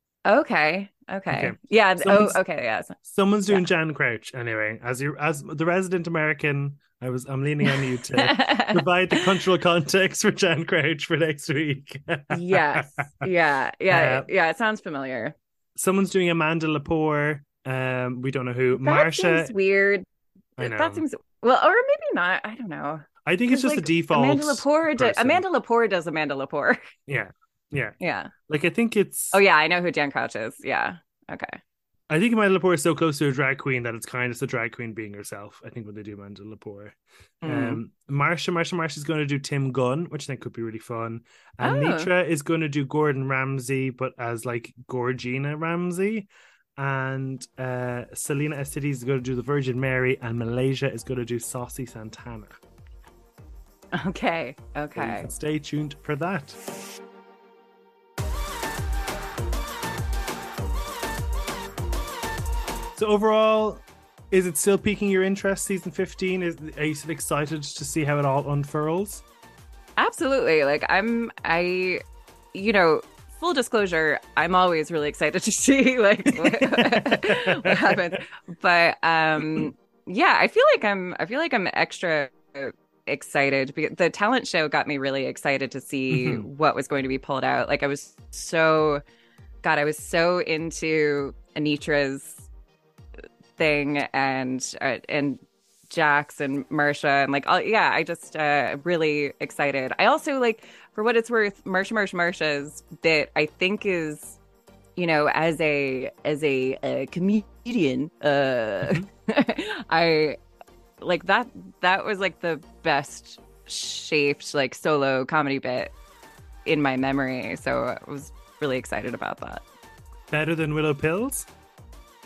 Okay. Okay. Okay. Yeah. Someone's- Oh, okay. Yeah. Someone's doing Yeah. Jan Crouch anyway. As you as the resident American, I was I'm leaning on you to provide the cultural context for Jan Crouch for next week. yes. Yeah. Yeah. Uh, yeah. It sounds familiar. Someone's doing Amanda Lepore. Um, we don't know who. That Marcia. seems weird. I know. That seems well, or maybe not. I don't know. I think it's just like, the default. Amanda Lepore. Do. Amanda Lepore does Amanda Lepore. Yeah, yeah. yeah. Like I think it's. Oh yeah, I know who Jan Crouch is. Yeah. Okay. I think Amanda Lepore is so close to a drag queen that it's kind of the drag queen being herself. I think when they do Amanda Lepore. Mm. Um, Marcia, Marcia, Marcia is going to do Tim Gunn, which I think could be really fun. And Oh. Anetra is going to do Gordon Ramsay, but as like Gorgina Ramsay. And uh, Salina EsTitties is going to do the Virgin Mary, and Malaysia is going to do Saucy Santana. Okay. Okay. can stay tuned for that. So overall, is it still piquing your interest? Season fifteen is. Are you still excited to see how it all unfurls? Absolutely. Like I'm I you know, full disclosure, I'm always really excited to see like what, what happens. But um yeah, I feel like I'm I feel like I'm extra excited because the talent show got me really excited to see Mhm. what was going to be pulled out. Like I was so god, I was so into Anetra's thing and uh, and Jax and Marcia and like all yeah, I just uh really excited. I also like for what it's worth, Marcia Marcia Marcia's bit I think is you know as a as a, a comedian uh I like that that was like the best shaped like solo comedy bit in my memory. So I was really excited about that. Better than Willow Pills?